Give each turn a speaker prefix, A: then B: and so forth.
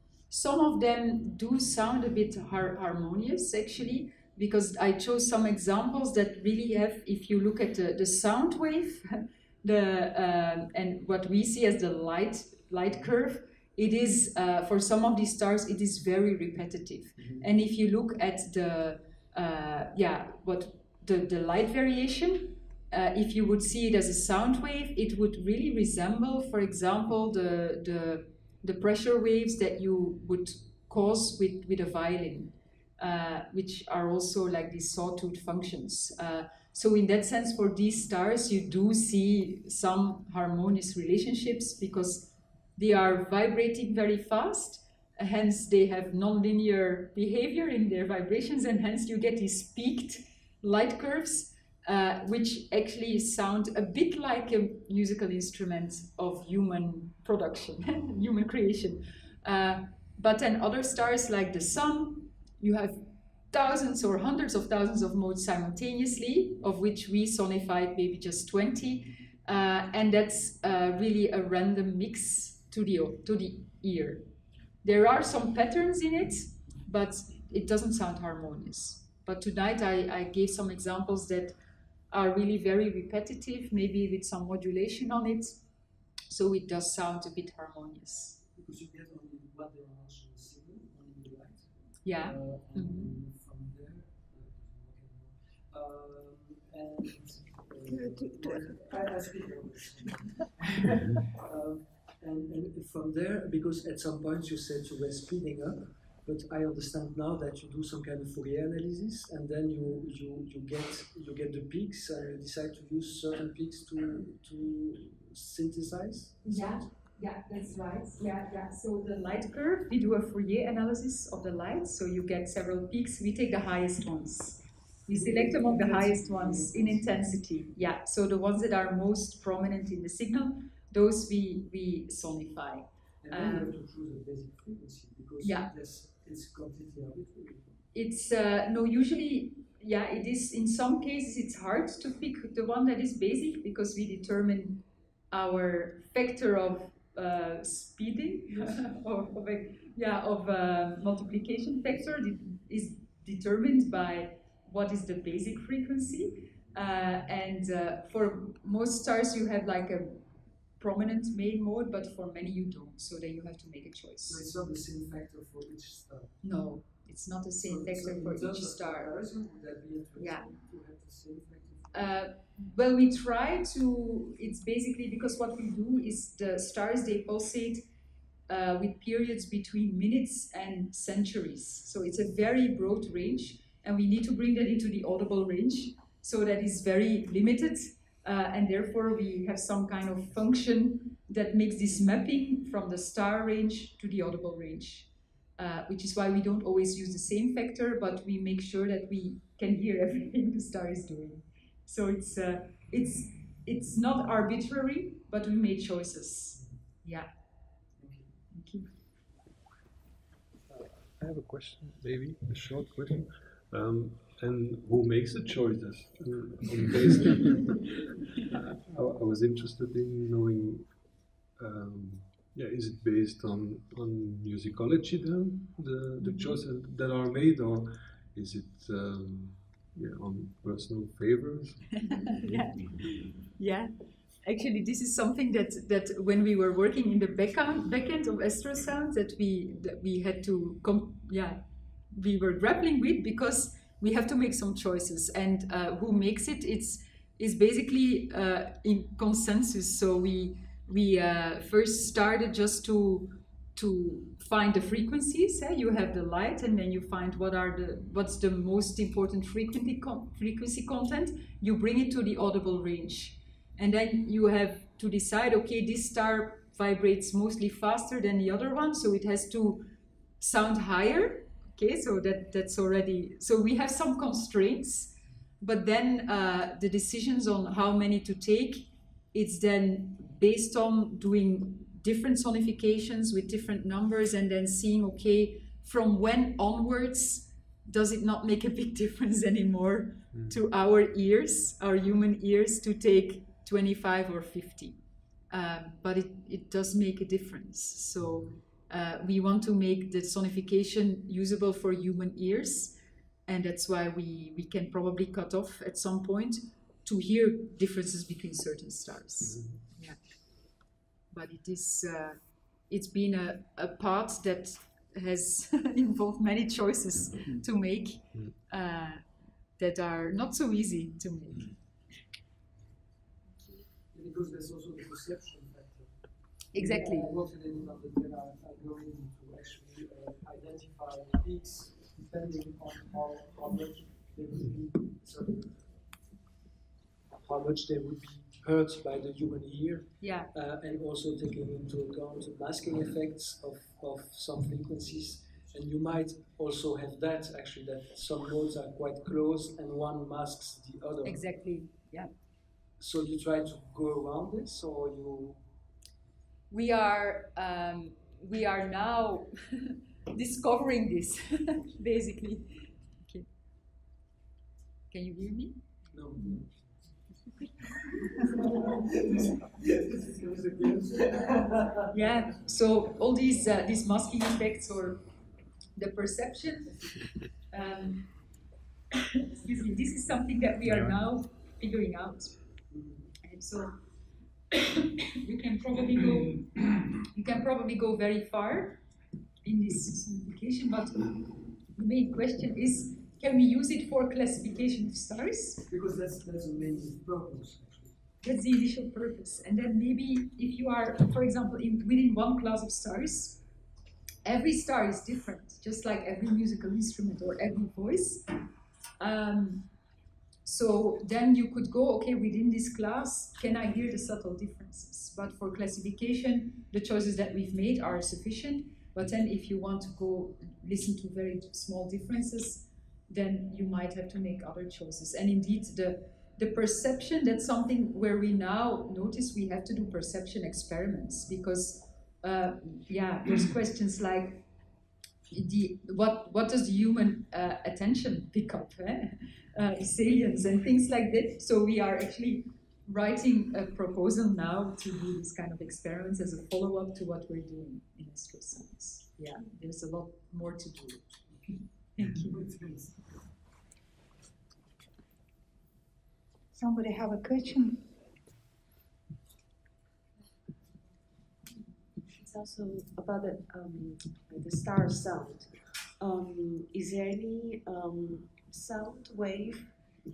A: Some of them do sound a bit har harmonious, actually, because I chose some examples that really have, if you look at the, the sound wave, the uh, and what we see as the light light curve, it is uh, for some of these stars it is very repetitive. Mm -hmm. And if you look at the uh, yeah what the, the light variation, uh, if you would see it as a sound wave, it would really resemble, for example, the the the pressure waves that you would cause with, with a violin, uh, which are also like these sawtooth functions. Uh, so in that sense, for these stars, you do see some harmonious relationships because they are vibrating very fast. Hence, they have nonlinear behavior in their vibrations, and hence you get these peaked light curves uh, which actually sound a bit like a musical instrument of human production, human creation. Uh, but then other stars like the sun, you have thousands or hundreds of thousands of modes simultaneously, of which we sonified maybe just 20. Uh, and that's uh, really a random mix to the, to the ear. There are some patterns in it, but it doesn't sound harmonious. But tonight I, I gave some examples that are really very repetitive, maybe with some modulation on it. So it does sound a bit harmonious.
B: Because you get only one dimensional signal, only the light.
A: Yeah.
B: Uh, and mm -hmm. from there, uh, um, and uh, I, I speak um, and, and from there, because at some point you said you were speeding up, but I understand now that you do some kind of Fourier analysis, and then you you you get you get the peaks, and you decide to use certain peaks to to synthesize.
A: Yeah. Yeah, that's right. Yeah, yeah. So the light curve, we do a Fourier analysis of the light. So you get several peaks. We take the highest ones. We select among the highest ones in intensity. Yeah. So the ones that are most prominent in the signal, those we we sonify.
B: And then um, you have to choose a basic frequency because
A: yeah.
B: it's completely arbitrary.
A: It's uh, no usually yeah it is in some cases it's hard to pick the one that is basic because we determine our factor of uh, speeding yes. of, of a, yeah of uh, multiplication factor is determined by what is the basic frequency uh, and uh, for most stars you have like a prominent main mode, but for many you don't. So then you have to make a choice.
B: So it's not the same factor for each star.
A: No, it's not the same so, factor so for each star.
B: Would that be
A: yeah.
B: to have the same factor?
A: Uh, well, we try to. It's basically because what we do is the stars they pulsate uh, with periods between minutes and centuries. So it's a very broad range, and we need to bring that into the audible range. So that is very limited uh, and therefore we have some kind of function that makes this mapping from the star range to the audible range. Uh, which is why we don't always use the same factor, but we make sure that we can hear everything the star is doing. So it's uh, it's it's not arbitrary, but we made choices. Yeah. Thank you.
C: I have a question, maybe a short question. Um, and who makes the choices? based I, I, was interested in knowing, um, yeah, is it based on on musicology then the the mm-hmm. choices that are made, or is it um, yeah on personal favors?
A: yeah, yeah. Actually, this is something that that when we were working in the back end, of Astrosound that we that we had to come yeah we were grappling with because we have to make some choices and uh, who makes it it's is basically uh, in consensus so we we uh, first started just to to find the frequencies eh? you have the light and then you find what are the what's the most important frequency frequency content. You bring it to the audible range. And then you have to decide okay this star vibrates mostly faster than the other one so it has to sound higher. Okay, so that, that's already, so we have some constraints, but then uh, the decisions on how many to take, it's then based on doing different sonifications with different numbers and then seeing, okay, from when onwards does it not make a big difference anymore mm. to our ears, our human ears, to take 25 or 50? Uh, but it, it does make a difference. So uh, we want to make the sonification usable for human ears, and that's why we, we can probably cut off at some point to hear differences between certain stars.
C: Mm-hmm.
A: Yeah. But it is, uh, it's been a, a path that has involved many choices to make uh, that are not so easy to make.
B: Because there's also the perception factor.
A: Exactly.
B: I worked in an that are, are going to actually uh, identify peaks depending on how, how much they would be sorry, how much they would be heard by the human ear,
A: Yeah.
B: uh, and also taking into account the masking effects of, of some frequencies. And you might also have that actually that some notes are quite close and one masks the other.
A: Exactly. Yeah.
B: So you try to go around this, or you
A: we are um, we are now discovering this basically okay can you hear me
B: no.
A: yeah so all these uh, these masking effects or the perception um, excuse me this is something that we are now figuring out. And so you can probably go you can probably go very far in this sonification, but the main question is can we use it for classification of stars?
B: Because that's that's the main purpose.
A: That's the initial purpose. And then maybe if you are, for example, in within one class of stars, every star is different, just like every musical instrument or every voice. Um, so then you could go, okay, within this class, can I hear the subtle differences? But for classification, the choices that we've made are sufficient. But then if you want to go listen to very small differences, then you might have to make other choices. And indeed, the, the perception, that's something where we now notice we have to do perception experiments because, uh, yeah, there's questions like, the, what, what does the human uh, attention pick up? Eh? uh, salience and things like that. So we are actually writing a proposal now to do this kind of experiments as a follow-up to what we're doing in astroscience. Yeah, there's a lot more to do. Thank you.
D: Somebody have a question?
E: It's also about the, um, the star sound. Um, is there any um, sound wave